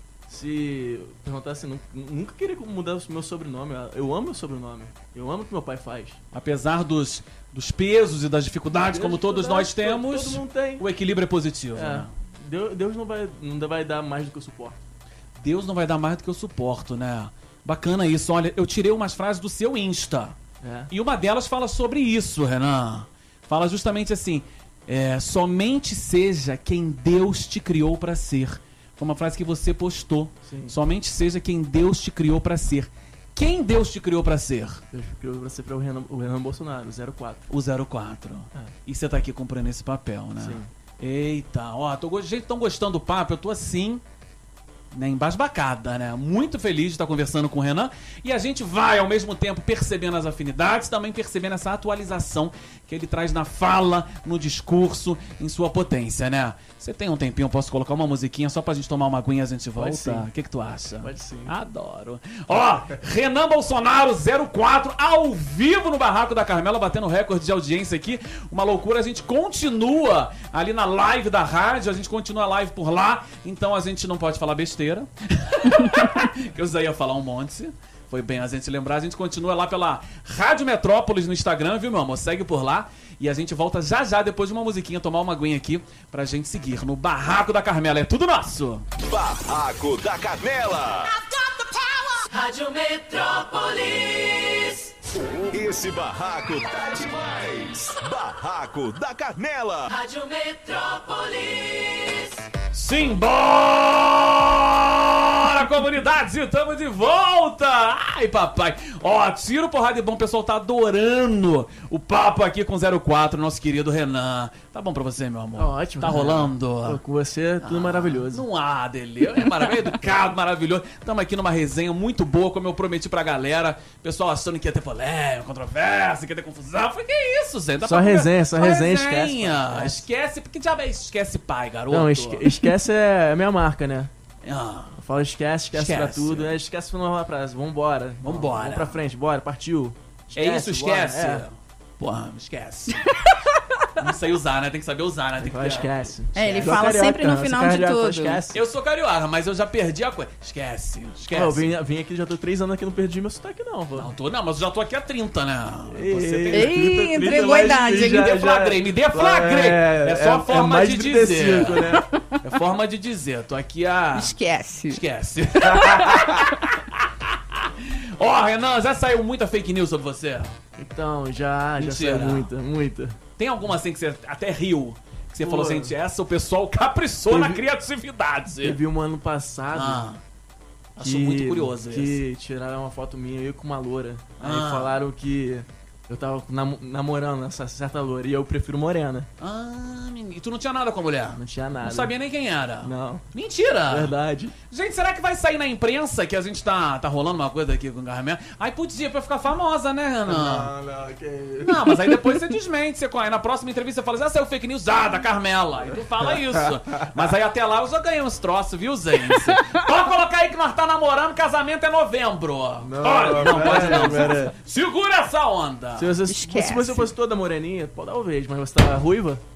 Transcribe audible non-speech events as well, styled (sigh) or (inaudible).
Se perguntasse, nu- nunca queria mudar o meu sobrenome. Eu amo meu sobrenome. Eu amo o que meu pai faz. Apesar dos, dos pesos e das dificuldades, como todos nós Todo- temos, Todo mundo tem. o equilíbrio é positivo. É, né? Deus, Deus não, vai, não vai dar mais do que eu suporto. Deus não vai dar mais do que eu suporto, né? Bacana isso. Olha, eu tirei umas frases do seu Insta. É. E uma delas fala sobre isso, Renan. Fala justamente assim: é, somente seja quem Deus te criou pra ser. Foi uma frase que você postou. Sim. Somente seja quem Deus te criou pra ser. Quem Deus te criou pra ser? Deus criou pra ser pra o Renan, o Renan Bolsonaro, 04. O 04. É. E você tá aqui cumprindo esse papel, né? Sim. Eita, ó, tô, go- gente, tão gostando do papo, eu tô assim, né, embasbacada, né? Muito feliz de estar conversando com o Renan. E a gente vai, ao mesmo tempo, percebendo as afinidades, também percebendo essa atualização que ele traz na fala, no discurso, em sua potência, né? Você tem um tempinho, posso colocar uma musiquinha só pra gente tomar uma aguinha e a gente Pode volta? sim. O que, que tu acha? Pode sim. Adoro. Ó, Renan Bolsonaro 04, ao vivo no Barraco da Carmela, batendo recorde de audiência aqui. Uma loucura, a gente continua ali na live da rádio, a gente continua a live por lá, então a gente não pode falar besteira. (laughs) que eu já ia falar um monte. Foi bem a gente lembrar, a gente continua lá pela Rádio Metrópolis no Instagram, viu, meu amor? Segue por lá e a gente volta já já depois de uma musiquinha, tomar uma aguinha aqui pra gente seguir no Barraco da Carmela. É tudo nosso! Barraco da Carmela. Rádio Metrópolis. Esse barraco tá demais. Barraco da Carmela. Rádio Metrópolis. Simbora, comunidade! Estamos de volta! Ai, papai! Ó, tiro, porrada e bom, o pessoal tá adorando o papo aqui com o 04, nosso querido Renan. Tá bom pra você, meu amor? Tá ótimo, Tá né? Pô, rolando? com você é tudo maravilhoso. Não há, delírio. É maravilhoso, educado, maravilhoso. Estamos aqui numa resenha muito boa, como eu prometi pra galera. O pessoal achando que ia ter polêmica, controvérsia, que ia ter confusão. Eu Falei, que isso, Zé? Dá Só pra conver- resenha, só resenha, esquece, Esquece, pô. esquece porque diabo é isso? esquece pai, garoto. Não, esque- esquece é a minha marca, né? Ah. Eu falo esquece, esquece, pra Esquece. tudo, né? Esquece pra não frase. Vambora. Vambora. Vamos pra frente, bora, partiu. É isso, bora, esquece. é. Porra, esquece. (laughs) Não sei usar, né? Tem que saber usar, né? Tem Fala, que... esquece. É, ele Esquece. fala Eu sou sempre no carioca, final eu sou de carioca, tudo. Esquece. Eu sou carioca, mas eu já perdi a coisa. Esquece, esquece. Pô, eu vim, vim aqui, já tô três anos aqui, não perdi meu sotaque não, pô. Não, tô, não, mas eu já tô aqui há 30, né? Ei, Ei, entregou a idade, Me deflagrei, me deflagrei. É, só a forma mais de dizer. 35, né? É forma de dizer. Tô aqui há... (laughs) Esquece. Esquece. Ó, Renan, já saiu muita fake news sobre você? Então, já, já Mentira. saiu muita, muita. Tem alguma assim que você até riu? Que você Pô. falou, gente, essa o pessoal caprichou na Teve- criatividade. Teve um ano passado Ah, que, acho muito curioso isso. que tiraram uma foto minha eu com uma loura. Ah. Aí falaram que eu tava nam- namorando essa certa loura e eu prefiro morena. Ah, menino. E tu não tinha nada com a mulher? Não tinha nada. Não sabia Ah. nem quem era. Não, Mentira! verdade. Gente, será que vai sair na imprensa que a gente tá, tá rolando uma coisa aqui com o Garramel? Aí podia pra ficar famosa, né, Renan? Ah, não, que... Não, mas aí depois você desmente. Você, aí na próxima entrevista você fala, já saiu fake news, ah, da Carmela. E tu fala isso. Mas aí até lá eu já ganhei uns troços, viu, gente? Pode colocar aí que nós tá namorando, casamento é novembro. Não, Olha, não, pera, pode não. pera. Segura essa onda. Se você, Esquece. se você fosse toda moreninha, pode talvez, mas você tá ruiva?